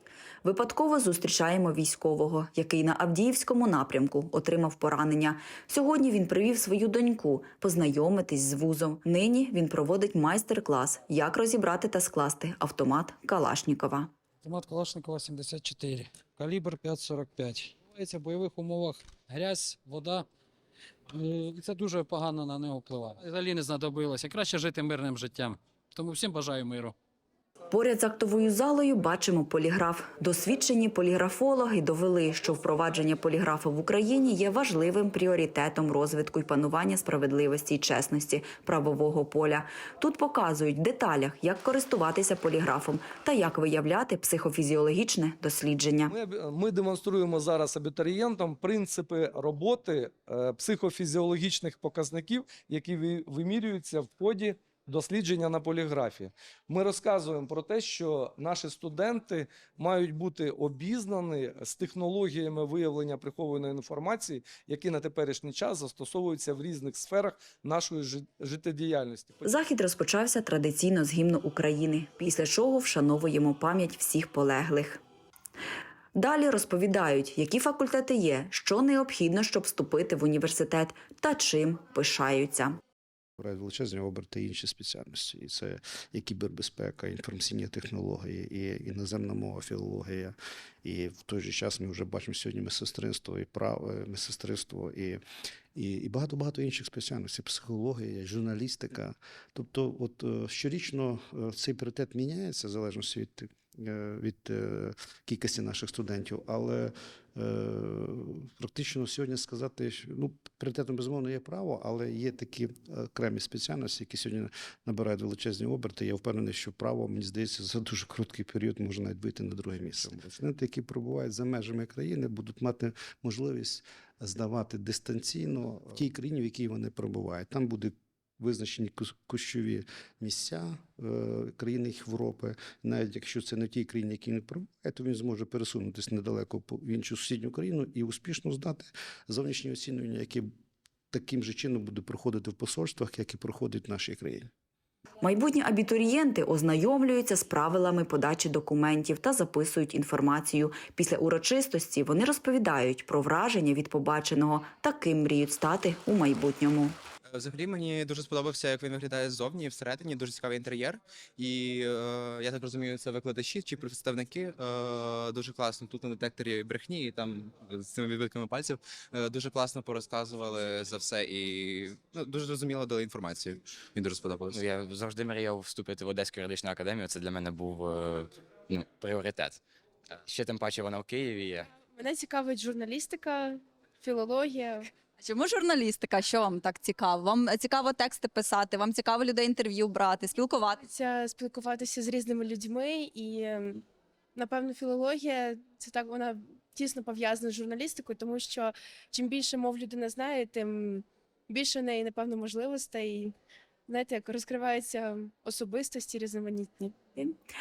Випадково зустрічаємо військового, який на Авдіївському напрямку отримав поранення. Сьогодні він привів свою доньку познайомитись з вузом. Нині він проводить майстер-клас, як розібрати та скласти автомат Калашнікова. Автомат Калашникова 74, калібр 5,45. Відбувається в бойових умовах грязь, вода. Е, це дуже погано на нього впливає. Взагалі не знадобилося. Краще жити мирним життям. Тому всім бажаю миру. Поряд з актовою залою бачимо поліграф. Досвідчені поліграфологи довели, що впровадження поліграфу в Україні є важливим пріоритетом розвитку і панування справедливості і чесності правового поля. Тут показують в деталях, як користуватися поліграфом та як виявляти психофізіологічне дослідження. Ми, ми демонструємо зараз абітурієнтам принципи роботи е, психофізіологічних показників, які ви- вимірюються в ході дослідження на поліграфі. Ми розказуємо про те, що наші студенти мають бути обізнані з технологіями виявлення прихованої інформації, які на теперішній час застосовуються в різних сферах нашої життєдіяльності. Захід розпочався традиційно з гімну України, після чого вшановуємо пам'ять всіх полеглих. Далі розповідають, які факультети є, що необхідно, щоб вступити в університет та чим пишаються. Бувають величезні оберти інші спеціальності. І це і кібербезпека, і інформаційні технології, і іноземна мова, філологія. І в той же час ми вже бачимо сьогодні медсестринство, і право, медсестринство, і, і, і багато-багато інших спеціальностей, психологія, журналістика. Тобто, от е, щорічно е, цей пріоритет міняється в залежності від. е, Від кількості наших студентів, але практично сьогодні сказати, що ну пріоритетом безумовно є право, але є такі окремі спеціальності, які сьогодні набирають величезні оберти. Я впевнений, що право, мені здається, за дуже короткий період може навіть вийти на друге місце. Студенти, які перебувають за межами країни, будуть мати можливість здавати дистанційно в тій країні, в якій вони перебувають. Там буде Визначені кущові місця е, країни Європи, навіть якщо це не в тій країні, якій він перебуває, то він зможе пересунутися недалеко в іншу сусідню країну і успішно здати зовнішні оцінювання, які таким же чином буде проходити в посольствах, як і проходить в нашій країні. Майбутні абітурієнти ознайомлюються з правилами подачі документів та записують інформацію. Після урочистості вони розповідають про враження від побаченого та ким мріють стати у майбутньому. Взагалі мені дуже сподобався, як він виглядає ззовні і всередині. Дуже цікавий інтер'єр. І е, я так розумію, це викладачі чи представники. Е, дуже класно тут на детекторі брехні, і там з цими відбитками пальців е, дуже класно порозказували за все і ну, дуже зрозуміло дали інформацію. Мені дуже сподобалось. Ну, я завжди мріяв вступити в Одеську юридичну академію. Це для мене був е, ну, пріоритет. Ще тим паче вона в Києві є. Мене цікавить журналістика, філологія. Чому журналістика? Що вам так цікаво? Вам цікаво тексти писати, вам цікаво людей інтерв'ю брати, спілкуватися? Це спілкуватися з різними людьми, і ем, напевно, філологія це так вона тісно пов'язана з журналістикою, тому що чим більше мов людина знає, тим більше в неї, напевно, можливостей. Знаєте, як розкриваються особистості різноманітні.